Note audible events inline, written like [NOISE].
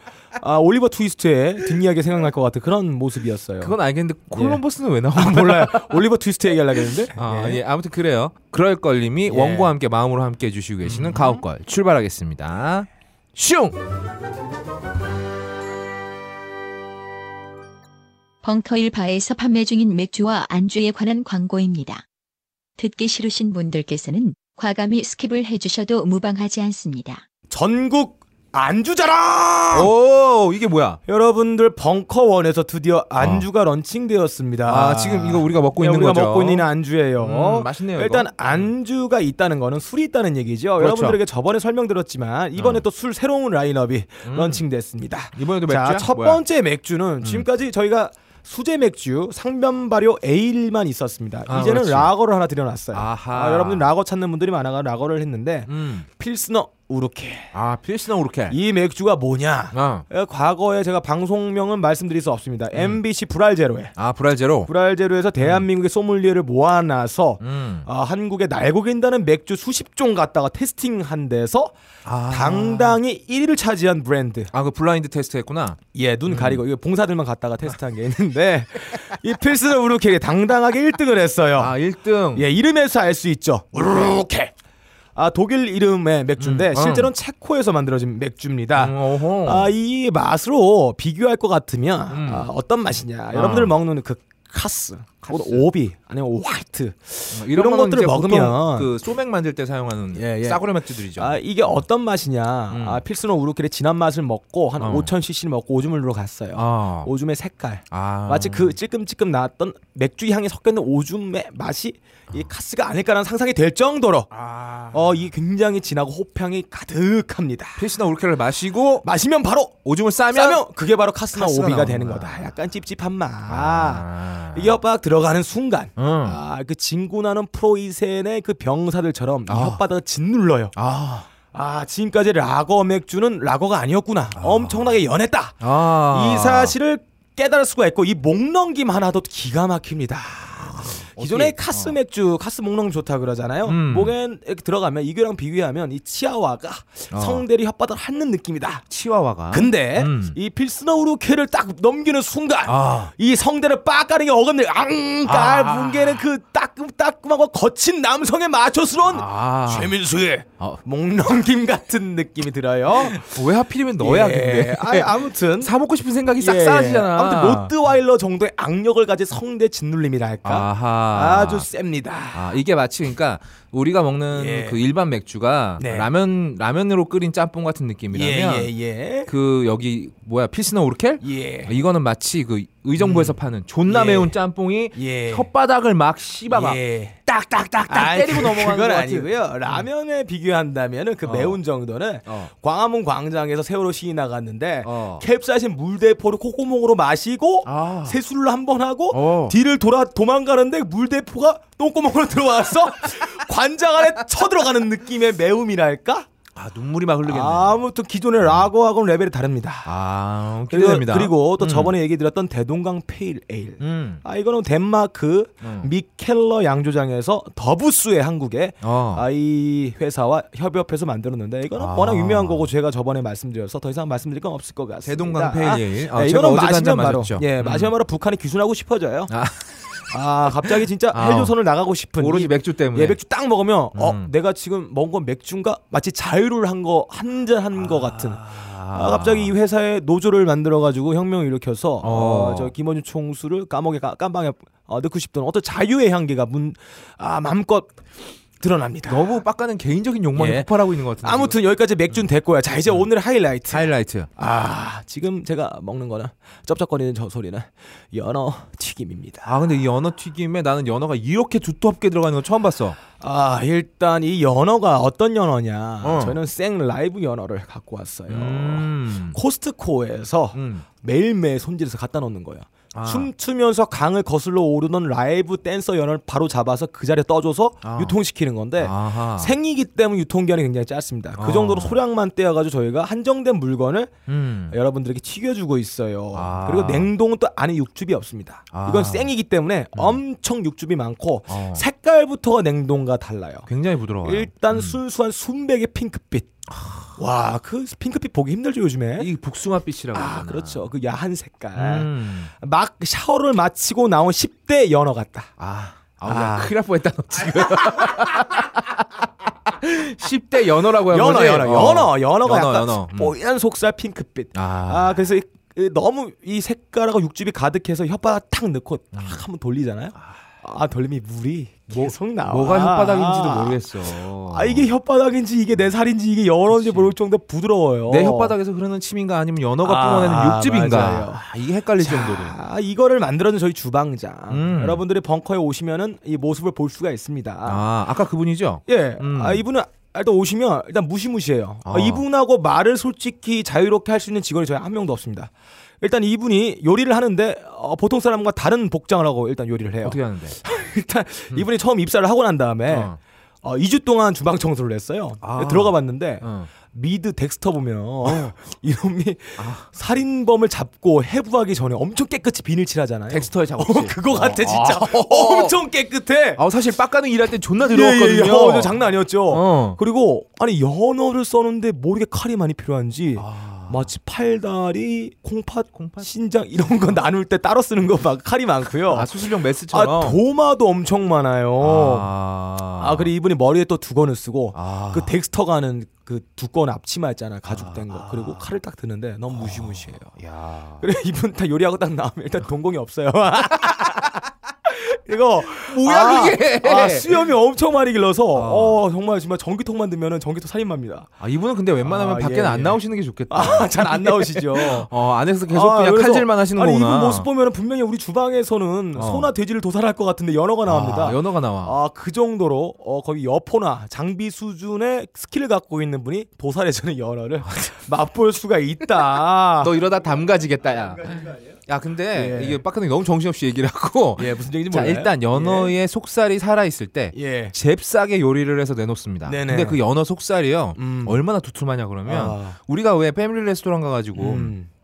아 올리버 트위스트의 뒷이야기 생각날 것 같은 그런 모습이었어요. 그건 알겠는데 콜럼버스는 왜 나와? 예. 아, 몰라요. 올리버 트위스트 얘기하려고 했는데. [LAUGHS] 아, 예. 아무튼 그래요. 그럴 걸님이 예. 원고와 함께 마음으로 함께 해 주시고 계시는 가옥걸 출발하겠습니다. 슝! 벙커일 바에서 판매 중인 맥주와 안주에 관한 광고입니다. 듣기 싫으신 분들께서는 과감히 스킵을 해주셔도 무방하지 않습니다. 전국 안주자랑! 오, 이게 뭐야? 여러분들 벙커원에서 드디어 안주가 런칭되었습니다. 아, 지금 이거 우리가 먹고 예, 있는 우리가 거죠. 먹고 있는 안주예요. 음, 맛있네요. 일단 이거. 안주가 있다는 거는 술이 있다는 얘기죠. 그렇죠. 여러분들에게 저번에 설명드렸지만 이번에 어. 또 술 새로운 라인업이 음. 런칭됐습니다. 이번에도 음. 맥주 자, 첫 번째 맥주는 지금까지 저희가 수제 맥주 상면 발효 에일만 있었습니다. 아, 이제는 그렇지. 라거를 하나 들여놨어요. 아하. 아, 여러분들 라거 찾는 분들이 많아가 라거를 했는데 음. 필스너 우르케 아, 필스나 오르케. 이 맥주가 뭐냐? 아. 어, 과거에 제가 방송명은 말씀드릴 수 없습니다. 음. MBC 브랄제로에 아, 브라제로. 브랄제로에서 대한민국의 소믈리에를 모아놔서 음. 아, 한국의 날고긴다는 맥주 수십 종 갖다가 테스팅한 데서 아. 당당히 1위를 차지한 브랜드. 아, 그 블라인드 테스트 했구나. 예, 음. 눈 가리고 이거 봉사들만 갔다가 테스트한 게 있는데 [LAUGHS] 이 필스는 우르케 당당하게 1등을 했어요. 아, 1등. 예, 이름에서 알 수 있죠. 우르케. 아, 독일 이름의 맥주인데 음, 어. 실제로는 체코에서 만들어진 맥주입니다. 음, 오호. 아, 이 맛으로 비교할 것 같으면 음. 아, 어떤 맛이냐? 여러분들 먹는 그 카스, 혹은 오비 아니면 화이트 어, 이런 거는 것들을 이제 보통 먹으면- 그 소맥 만들 때 사용하는 예, 예. 싸구려 맥주들이죠. 아, 이게 어떤 맛이냐? 음. 아, 필스노 우르케의 진한 맛을 먹고 한 어. 5,000cc 먹고 오줌을로 갔어요. 아. 오줌의 색깔 아. 마치 그 찔끔찔끔 나왔던 맥주 향이 섞여 있는 오줌의 맛이 이 카스가 아닐까라는 상상이 될 정도로 아. 어 이 굉장히 진하고 호평이 가득합니다. 필스나 오르케를 마시고 마시면 바로 오줌을 싸면, 짜면 그게 바로 카스나 카스가 오비가 나오는구나. 되는 거다. 약간 찝찝한 맛. 아. 이게 혓바닥 들어가는 순간 음. 아, 그 진군하는 프로이센의 그 병사들처럼 이 아. 혓바닥을 짓눌러요. 아. 아 지금까지 라거 맥주는 라거가 아니었구나. 엄청나게 연했다. 아. 이 사실을 깨달을 수가 있고 이 목넘김 하나도 기가 막힙니다. 기존에 어떻게- 카스 맥주, 카스 목넘김 좋다 그러잖아요. 음. 목에 이렇게 들어가면 이거랑 비교하면 이 치아와가 어. 성대리 혓바닥을 핥는 느낌이다. 치와와가. 근데 음. 이 필스너우루 캐를 딱 넘기는 순간 아. 이 성대를 빠까르게 어금니 앙깔 아. 뭉개는 그 따끔따끔하고 거친 남성의 마초스러운 아. 최민수의 어. 목넘김 같은 느낌이 [LAUGHS] 들어요. 왜 하필이면 너야 예. 근데. 아, 아무튼 [LAUGHS] 사 먹고 싶은 생각이 싹 예, 예. 사라지잖아. 아무튼 로트와일러 정도의 악력을 가진 성대 짓눌림이랄까 아하. 아. 주 셉니다. 아, 이게 마치 그러니까 우리가 먹는 예. 그 일반 맥주가 네. 라면 라면으로 끓인 짬뽕 같은 느낌이라면 예예예. 예, 그 여기 뭐야 필스너 오르켈? 예. 이거는 마치 그 의정부에서 파는 존나 예. 매운 짬뽕이 예. 혓바닥을 막 씹어 막 예. 딱딱딱딱 아이, 때리고 그- 넘어가는 그건 것 같은. 음. 아니고요. 라면에 비교한다면은 그 어. 매운 정도는 어. 광화문 광장에서 세월호 시위 나갔는데 어. 캡사이신 물대포를 콧구멍으로 마시고 아. 세수를 한 번 하고 어. 뒤를 돌아 도망가는데 물대포가 똥구멍으로 [LAUGHS] 들어와서 관장 안에 쳐들어가는 느낌의 매움이랄까? 아 눈물이 막 흘르겠네. 아, 아무튼 기존의 라거하고는 레벨이 다릅니다. 그리고, 기대됩니다. 그리고 또 음. 저번에 얘기 드렸던 대동강 페일 에일. 음. 아 이거는 덴마크 음. 미켈러 양조장에서 더부스의 한국의 어. 아이 회사와 협업해서 만들었는데 이거는 아. 워낙 유명한 거고 제가 저번에 말씀드려서 더 이상 말씀드릴 건 없을 것 같습니다. 대동강 페일 에일. 아, 네, 제가 이거는 어제도 마시면 한잔 바로 마셨죠. 예 음. 마시면 바로 북한이 귀순하고 싶어져요. 아. 아, 갑자기 진짜 [LAUGHS] 아. 해조선을 나가고 싶은 오로지 이 맥주 때문에. 예, 맥주 딱 먹으면 어 네. 음. 내가 지금 먹은 건 맥주인가 마치 자유를 한 거 한 잔 한 거 같은 아, 아, 갑자기 이 회사에 노조를 만들어 가지고 혁명을 일으켜서 어. 어, 저 김원준 총수를 감옥에 가- 감방에 어, 넣고 싶던 어떤 자유의 향기가 문 아, 마음껏 드러납니다. 너무 빡가는 개인적인 욕망이 예. 폭발하고 있는 것 같은데. 아무튼 여기까지 음. 맥주는 됐고요. 자 이제 오늘의 하이라이트. 하이라이트. 아 지금 제가 먹는 거는 쩝쩝거리는 저 소리는 연어 튀김입니다. 아 근데 이 연어 튀김에 나는 연어가 이렇게 두텁게 들어가는 거 처음 봤어. 아 일단 이 연어가 어떤 연어냐? 어. 저는 생 라이브 연어를 갖고 왔어요. 음. 코스트코에서 음. 매일매일 손질해서 갖다 놓는 거야. 아. 춤추면서 강을 거슬러 오르던 라이브 댄서 연을 바로 잡아서 그 자리에 떠줘서 아. 유통시키는 건데 아하. 생이기 때문에 유통기한이 굉장히 짧습니다. 그 어. 정도로 소량만 떼어가지고 저희가 한정된 물건을 음. 여러분들에게 튀겨주고 있어요. 아. 그리고 냉동은 또 안에 육즙이 없습니다. 아. 음. 이건 생이기 때문에 엄청 육즙이 많고 어. 색깔부터가 냉동과 달라요. 굉장히 부드러워요. 음. 일단 순수한 순백의 핑크빛. 와, 그 핑크빛 보기 힘들죠 요즘에. 이 복숭아빛이라고. 아, 그러잖아. 그렇죠. 그 야한 색깔. 음. 막 샤워를 마치고 나온 10대 연어 같다. 아, 아, 아. 큰일 날 뻔했다 너 [LAUGHS] 지금. 10대 연어라고 하는 연어, 거지? 연어, 어. 연어, 연어가 연어, 약간 뭐 연어. 음. 뽀얀 속살 핑크빛. 아, 아, 그래서 이- 이 너무 이 색깔하고 육즙이 가득해서 혓바닥 탁 넣고 딱 한번 돌리잖아요. 아, 돌림이 물이 계속 나와. 음. 뭐가 혓바닥인지도 모르겠어. 아, 이게 혓바닥인지 이게 내 살인지 이게 연어인지 그치. 모를 정도 부드러워요. 내 혓바닥에서 흐르는 침인가 아니면 연어가 어. 아, 뿜어내는 맞아요. 육즙인가? 아, 이게 헷갈릴 정도로. 아, 이거를 만들어준 저희 주방장. 음. 여러분들이 벙커에 오시면은 이 모습을 볼 수가 있습니다. 아, 아까 그분이죠? 예. 음. 아, 이분은 일단 오시면 일단 무시무시해요. 아, 아. 이분하고 말을 솔직히 자유롭게 할 수 있는 직원이 저희 한 명도 없습니다. 일단 이분이 요리를 하는데 어, 보통 사람과 다른 복장을 하고 일단 요리를 해요. 어떻게 하는데? [LAUGHS] 일단 이분이 처음 입사를 하고 난 다음에 어. 어, 2주 동안 주방 청소를 했어요. 아. 들어가 봤는데 어. 미드 덱스터 보면 [LAUGHS] 이놈이 아. 살인범을 잡고 해부하기 전에 엄청 깨끗이 비닐 칠하잖아요. 텍스터의 작업실. 어, 그거 같아 어. 진짜 [LAUGHS] 아. 엄청 깨끗해. 아, 사실 빡가는 일할 때 존나 예, 더러웠거든요. 예, 예. 어, 저 장난 아니었죠. 어. 그리고 아니 연어를 써는데 모르게 칼이 많이 필요한지 아. 마치 팔다리, 콩팥, 콩팥? 신장 이런 거 나눌 때 따로 쓰는 거 막 칼이 많고요. 아, 아, 수술용 메스처럼. 어. 도마도 엄청 많아요. 아, 아. 그리고 이분이 머리에 또 두건을 쓰고 아. 그 덱스터가 하는 그 두꺼운 앞치마 있잖아 가죽된 거. 아. 그리고 칼을 딱 드는데 너무 무시무시해요. 야. 그래 이분 다 요리하고 딱 나오면 일단 동공이 없어요. [LAUGHS] 이거 뭐야, 아, 그게? 아, 수염이 엄청 많이 길러서 아. 어 정말 정말 전기통만 들면은 전기통 살인마입니다. 아, 이분은 근데 웬만하면 아, 밖에는 예, 안 예. 나오시는 게 좋겠다. [LAUGHS] 아잘 안 나오시죠. 어, 안에서 뭐 계속 아, 그냥 그래서- 칼질만 하시는 아니, 거구나. 이분 모습 보면은 분명히 우리 주방에서는 어. 소나 돼지를 도살할 것 같은데 연어가 아, 나옵니다. 연어가 나와. 아 그 정도로 어, 거의 여포나 장비 수준의 스킬을 갖고 있는 분이 도살해주는 연어를 [LAUGHS] 맛볼 수가 [LAUGHS] 있다. 너 이러다 담가지겠다 야. 야 근데 예. 이게 빡가능이 너무 정신없이 얘기를 [LAUGHS] 하고. 예 무슨 얘기인지 자 몰라요. 일단 연어의 속살이 살아 있을 때 예. 예. 잽싸게 요리를 해서 내놓습니다. 네네. 근데 그 연어 속살이요 음. 얼마나 두툼하냐 그러면 아, 우리가 왜 패밀리 레스토랑 가가지고 음.